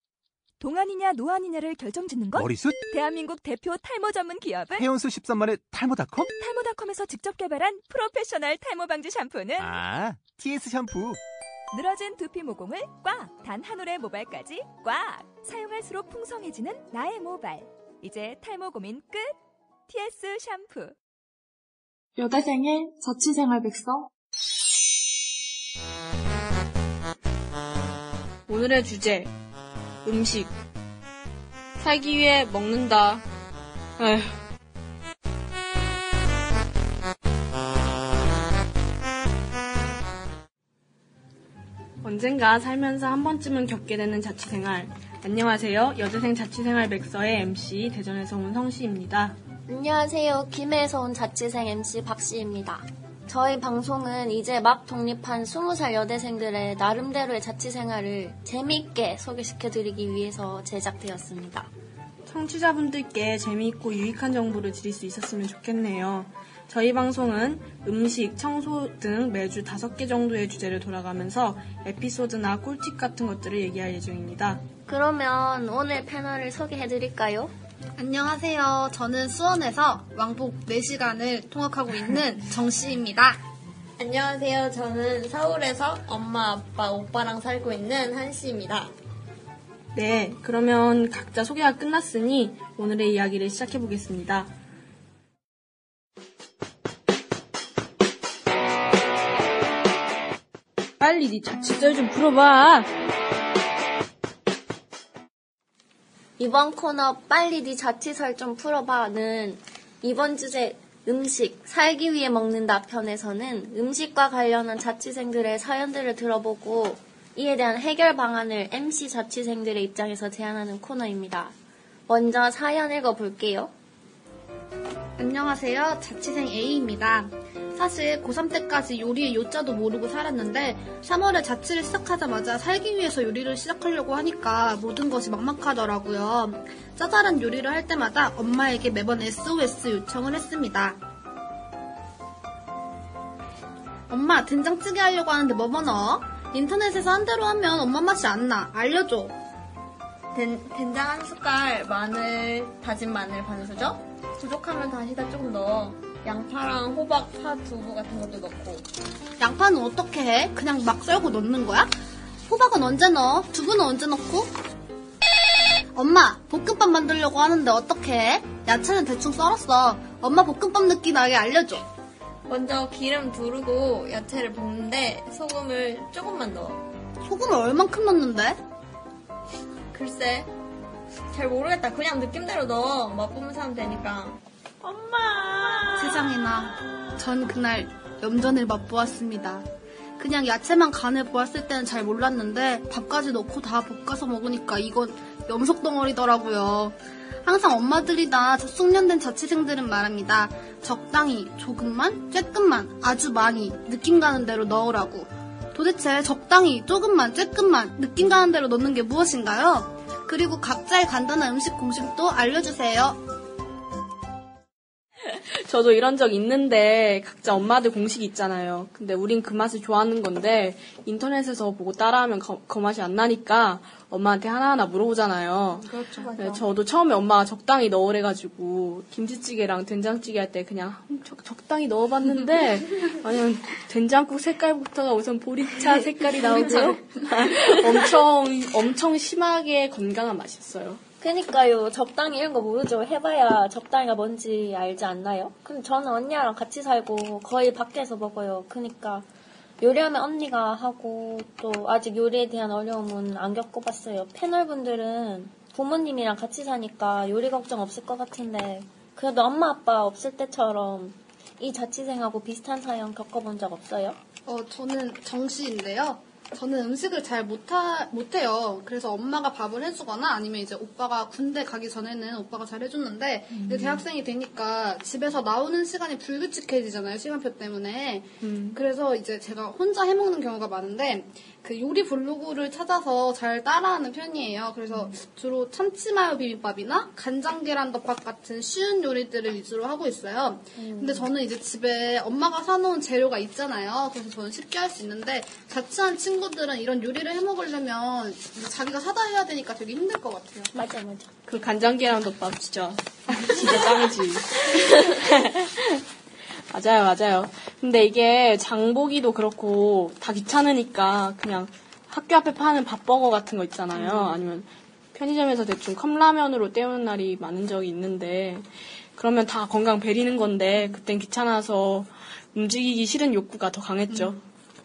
동안이냐 노안이냐를 결정짓는 것? 머리숱? 대한민국 대표 탈모 전문 기업은 해온수 13만의 탈모닷컴? 탈모닷컴에서 직접 개발한 프로페셔널 탈모 방지 샴푸는 아, TS 샴푸. 늘어진 두피 모공을 꽉! 단 한 올의 모발까지 꽉! 사용할수록 풍성해지는 나의 모발. 이제 탈모 고민 끝! TS 샴푸. 여대생의 자취생활 백서 오늘의 주제 음식. 살기 위해 먹는다. 에휴. 언젠가 살면서 한 번쯤은 겪게 되는 자취생활. 안녕하세요. 여대생 자취생활 백서의 MC 대전에서 온 성씨입니다. 안녕하세요. 김해에서 온 자취생 MC 박씨입니다. 저희 방송은 이제 막 독립한 20살 여대생들의 나름대로의 자취 생활을 재미있게 소개시켜드리기 위해서 제작되었습니다. 청취자분들께 재미있고 유익한 정보를 드릴 수 있었으면 좋겠네요. 저희 방송은 음식, 청소 등 매주 다섯 개 정도의 주제를 돌아가면서 에피소드나 꿀팁 같은 것들을 얘기할 예정입니다. 그러면 오늘 패널을 소개해드릴까요? 안녕하세요. 저는 수원에서 왕복 4시간을 통학하고 있는 정씨입니다. 안녕하세요. 저는 서울에서 엄마, 아빠, 오빠랑 살고 있는 한씨입니다. 네, 그러면 각자 소개가 끝났으니 오늘의 이야기를 시작해 보겠습니다. 빨리 네 자취절 좀 풀어봐. 이번 코너 빨리 네 자취설 좀 풀어봐는 이번 주제 음식, 살기 위해 먹는다 편에서는 음식과 관련한 자취생들의 사연들을 들어보고 이에 대한 해결 방안을 MC 자취생들의 입장에서 제안하는 코너입니다. 먼저 사연 읽어볼게요. 안녕하세요. 자취생 A입니다. 사실 고3 때까지 요리의 요자도 모르고 살았는데 3월에 자취를 시작하자마자 살기 위해서 요리를 시작하려고 하니까 모든 것이 막막하더라고요. 짜잘한 요리를 할 때마다 엄마에게 매번 SOS 요청을 했습니다. 엄마, 된장찌개 하려고 하는데 뭐 뭐 넣어? 인터넷에서 한 대로 하면 엄마 맛이 안 나. 알려줘. 된, 된장 한 숟갈, 마늘, 다진 마늘 반 수저? 부족하면 다시다 조금 넣어. 양파랑 호박, 파, 두부 같은 것도 넣고. 양파는 어떻게 해? 그냥 막 썰고 넣는 거야? 호박은 언제 넣어? 두부는 언제 넣고? 엄마, 볶음밥 만들려고 하는데 어떻게 해? 야채는 대충 썰었어. 엄마 볶음밥 느낌 나게 알려줘. 먼저 기름 두르고 야채를 볶는데 소금을 조금만 넣어. 소금을 얼만큼 넣는데? 글쎄, 잘 모르겠다. 그냥 느낌대로 넣어. 맛보면서 하면 되니까. 세상에나, 전 그날 염전을 맛보았습니다. 그냥 야채만 간을 보았을 때는 잘 몰랐는데 밥까지 넣고 다 볶아서 먹으니까 이건 염속 덩어리더라고요. 항상 엄마들이나 숙련된 자취생들은 말합니다. 적당히, 조금만, 쬐끔만, 아주 많이, 느낌 가는 대로 넣으라고. 도대체 적당히, 조금만, 쬐끔만, 느낌 가는 대로 넣는 게 무엇인가요? 그리고 각자의 간단한 음식 공식도 알려주세요. 저도 이런 적 있는데 각자 엄마들 공식이 있잖아요. 근데 우린 그 맛을 좋아하는 건데 인터넷에서 보고 따라하면 그, 그 맛이 안 나니까 엄마한테 하나하나 물어보잖아요. 그렇죠. 네, 저도 처음에 엄마가 적당히 넣으래가지고 김치찌개랑 된장찌개 할 때 그냥 적, 적당히 넣어봤는데 아니면 된장국 색깔부터가 우선 보리차 색깔이 나오고요. 엄청 엄청 심하게 건강한 맛이었어요. 그니까요. 적당히 이런 거 모르죠. 해봐야 적당히가 뭔지 알지 않나요? 근데 저는 언니랑 같이 살고 거의 밖에서 먹어요. 그니까 요리하면 언니가 하고 또 아직 요리에 대한 어려움은 안 겪어봤어요. 패널분들은 부모님이랑 같이 사니까 요리 걱정 없을 것 같은데 그래도 엄마 아빠 없을 때처럼 이 자취생하고 비슷한 사연 겪어본 적 없어요? 어, 저는 정씨인데요. 저는 음식을 잘 못하, 못해요. 그래서 엄마가 밥을 해주거나 아니면 이제 오빠가 군대 가기 전에는 오빠가 잘 해줬는데 이제 대학생이 되니까 집에서 나오는 시간이 불규칙해지잖아요. 시간표 때문에. 그래서 이제 제가 혼자 해먹는 경우가 많은데 그 요리 블로그를 찾아서 잘 따라하는 편이에요. 그래서 주로 참치마요 비빔밥이나 간장 계란 덮밥 같은 쉬운 요리들을 위주로 하고 있어요. 근데 저는 이제 집에 엄마가 사놓은 재료가 있잖아요. 그래서 저는 쉽게 할 수 있는데 자취한 친구 친구들은 이런 요리를 해 먹으려면 자기가 사다 해야 되니까 되게 힘들 것 같아요. 맞아, 맞아. 그 간장 계란 덮밥 진짜 진짜 짱이지. 맞아요, 맞아요. 근데 이게 장보기도 그렇고 다 귀찮으니까 그냥 학교 앞에 파는 밥버거 같은 거 있잖아요. 아니면 편의점에서 대충 컵라면으로 때우는 날이 많은 적이 있는데 그러면 다 건강 베리는 건데 그땐 귀찮아서 움직이기 싫은 욕구가 더 강했죠.